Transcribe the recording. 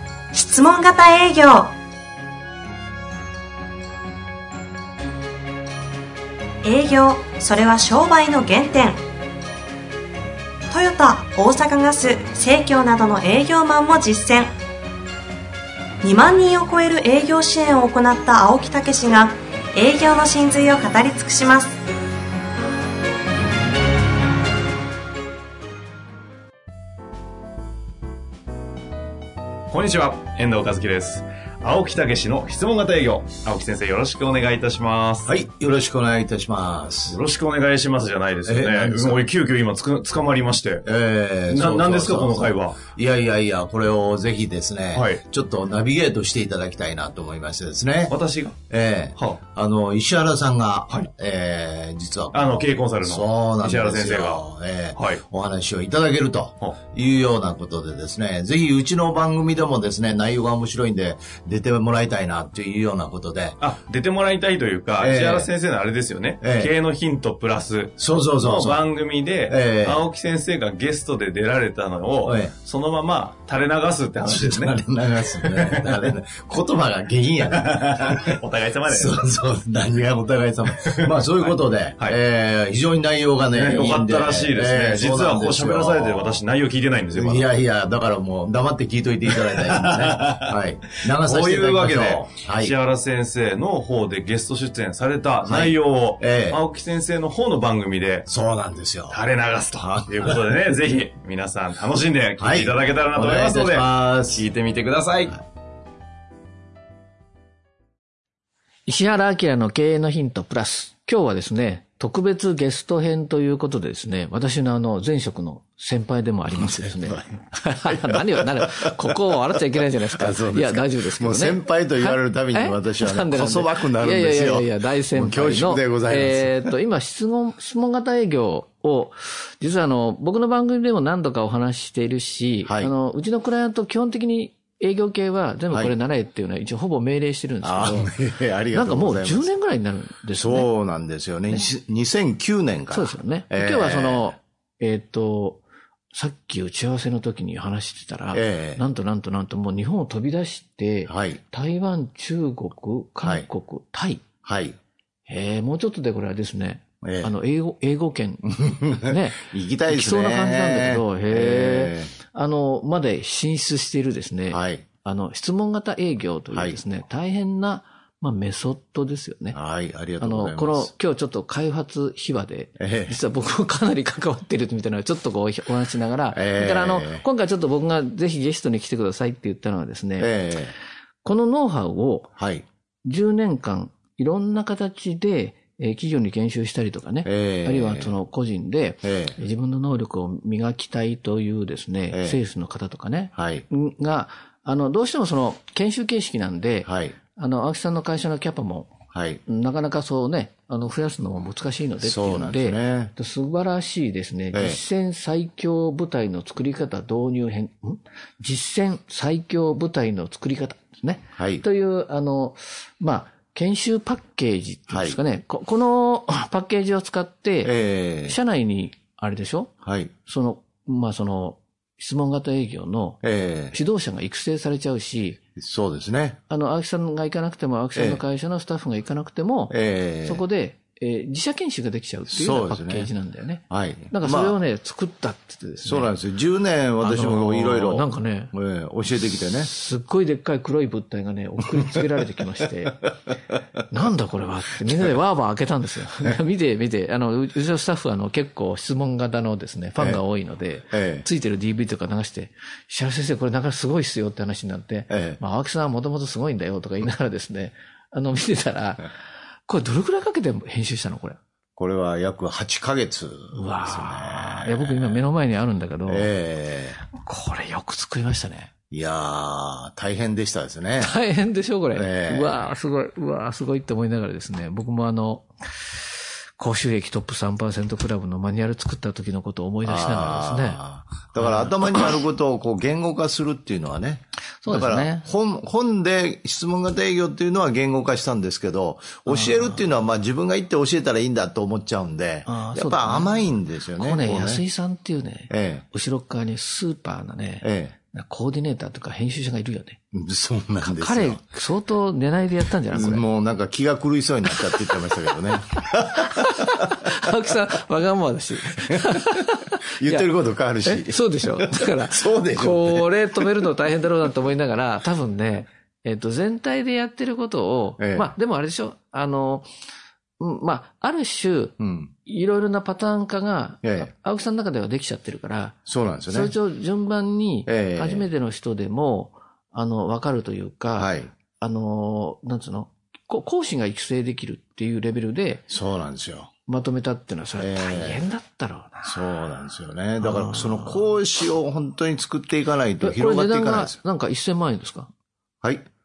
質問型営業営業それは商売の原点トヨタ大阪ガス生協などの営業マンも実践2万人を超える営業支援を行った青木武しが営業の真髄を語り尽くしますこんにちは、遠藤和樹です。青木武しの質問型営業。青木先生、よろしくお願いいたします。はい、よろしくお願いいたしますよ。ろしくお願いしますじゃないですよえね何。ですかうん俺、急遽今つく、捕まりまして。えなそうそうそうなんですかこの会話いやいやいや、これをぜひですね、はいちょっとナビゲートしていただきたいなと思いましてですね、私がええはあの、石原さんが、はいええ実は、あの、経営コンサルそうなのんです石よ。原先生が。ええはいお話をいただけるとはいうようなことでですね、ぜひうちの番組でもですね、内容が面白いんで、出てもらいたいなっていうようなことで、あ、出てもらいたいというか、ええ石原先生のあれですよね。ええ経営のヒントプラス。そうそうそうのそう。番組えで、え青木先生がゲストで出られたのをええ、そのまま垂れ流すって話ですね。垂 れ流すね。あれね言葉が原因やね。 お互い様で。そうそう、何がお互い様。まあそういうことで、はいえー非常に内容がね、ねよいいかんっでたらしいですね。えー実はこうそ喋ならんですさよれてる私、内容聞いてないんですよ、まだいやいや、だからもう黙って聞いといていただいたいですね。はい。流させそうていいただうきわまけしょう。で、はい石。原先生の方でゲスト出演された内容を、ええ青木先生の方の番組でそうなんですよ。垂れ流すということでね、ぜひ皆さん楽しんで聞いていただけたらなと思いますのお願で、いいたします聞いてみてください。石原明の経営のヒントプラス。今日はですね、特別ゲスト編ということでですね、私のあの、前職の先輩でもありますですね。 何を、何を、ここを笑っちゃいけないじゃないですか。あそういですや、か大丈夫ですけどもうね。先輩と言われるたびにえ私はねなんでなんでこそばくなるんですよいやいやいやいや、大先輩の。もう恐縮でございますえーっと、今、質問、質問型営業を、実はあの、僕の番組でも何度かお話ししているし、はいあの、うちのクライアント基本的に営業系は全部これ習えっていうのは一応ほぼ命令してるんですけあど、ーありがなんとうかもごうざいます。 10年ぐらいになるんですね。そうなんですよね。に2009年から。そうですよね。ええ今日はその、えーっと、さっき打ち合わせの時に話してたら、ええなんとなんとなんともう日本を飛び出して、はい。台湾、中国、韓国、タイ。はい。えーもうちょっとでこれはですね、ええあの、英語、英語 圏、ね、行きたいですね。行きそうな感じなんだけどへーえあの、まで進出しているですえね、はい。あの、質問型営業というですね、大変な、まあ、メソッドですよね。はい、ありがとあうございの、ます。この、今日ちょっと開発秘話で、ええ実は僕もかなり関わってるみたいなのをちょっとこうお話ししながら、ええだからあの、今回ちょっと僕がぜひゲストに来てくださいって言ったのはですね、ええこのノウハウをはい。 10年間いろんな形で、えー企業に研修したりとかね、ええあるいはその個人でええ自分の能力を磨きたいというですね、ええセールスの方とかね、はい。が、あの、どうしてもその研修形式なんで、はい。あの、青木さんの会社のキャパもはい。なかなかそうね、あの、増やすのも難しいのでっていそううなのんでで、すね。素晴らしいですね。ええ実践最強部隊の作り方導入編、ん実践最強部隊の作り方ですね。はい。という、あの、まあ、研修パッケージっていうんですかね。ここの パッケージを使って、ええ社内に、あれでしょはい。その、まあ、その、質問型営業のええ指導者が育成されちゃうし、そうですね。あの、青木さんが行かなくても、青木さんの会社のスタッフが行かなくても、ええそこで、えー自社研修ができちゃうっていうようなパそうッですねケージなんだよね。はい。なんかそれをまあね、作ったって言ってですね。そうなんですよ。10年私もいろいあろ、のなんかね、ええ教えてきてね。すっごいでっかい黒い物体がね、送りつけられてきまして、 なんだこれはってみんなでわーわー開けたんです よ。見て見て、あの、ううちのスタッフはあの結構質問型のですね、ファンが多いので、ええついてる DV とか流して、石原先生これなかなかすごいっすよって話になって、ええまあ青木さんはもともとすごいんだよとか言いながらですね、あの見てたら、これどれくらいかけて編集したのこれ。これは約8ヶ月ですうわーいね。や、僕今目の前にあるんだけど、ええこれよく作りましたね。いやー、大変でしたですね。大変でしょ、これ。ええうわーすごい。うわーすごいって思いながらですね、僕もあの、公衆益トップ3%クラブのマニュアル作った時のことを思い出しながらですね。あーだから頭にあることをこう言語化するっていうのはね。そうですねだから本、本で質問型営業っていうのは言語化したんですけど、教えるっていうのはまあ自分が言って教えたらいいんだと思っちゃうんで、あやーっぱ甘いんですよこね。こね、こう安井さんっていうね、ええ後ろっ側にスーパーなね、ええコーディネーターとか編集者がいるよね。そうなんですよ。彼、相当狙いでやったんじゃないこれ。もうなんか気が狂いそうになったって言ってましたけどね。青木さん、わがまま だし。言ってること変わるし。えそうでしょだから、そうでしょうねこれ止めるの大変だろうなと思いな がら、多分ね、えっと、全体でやってることを、ええまあ、でもあれでしょあの、うんまあ、ある種、うん。いろいろなパターン化が、ええ青木さんの中ではできちゃってるから、そうなんですそれよをね。順番に、ええ初めての人でも、あの、わかるというか、はい。あの、なんつうの、こ講師が育成できるっていうレベルでそうなんですよ。まとめたっていうのは、それは大変だったろうな。そうなんですよね。だかあーら、その講師を本当に作っていかないえと広がっていかないですよ。なんか1000万円ですかはい。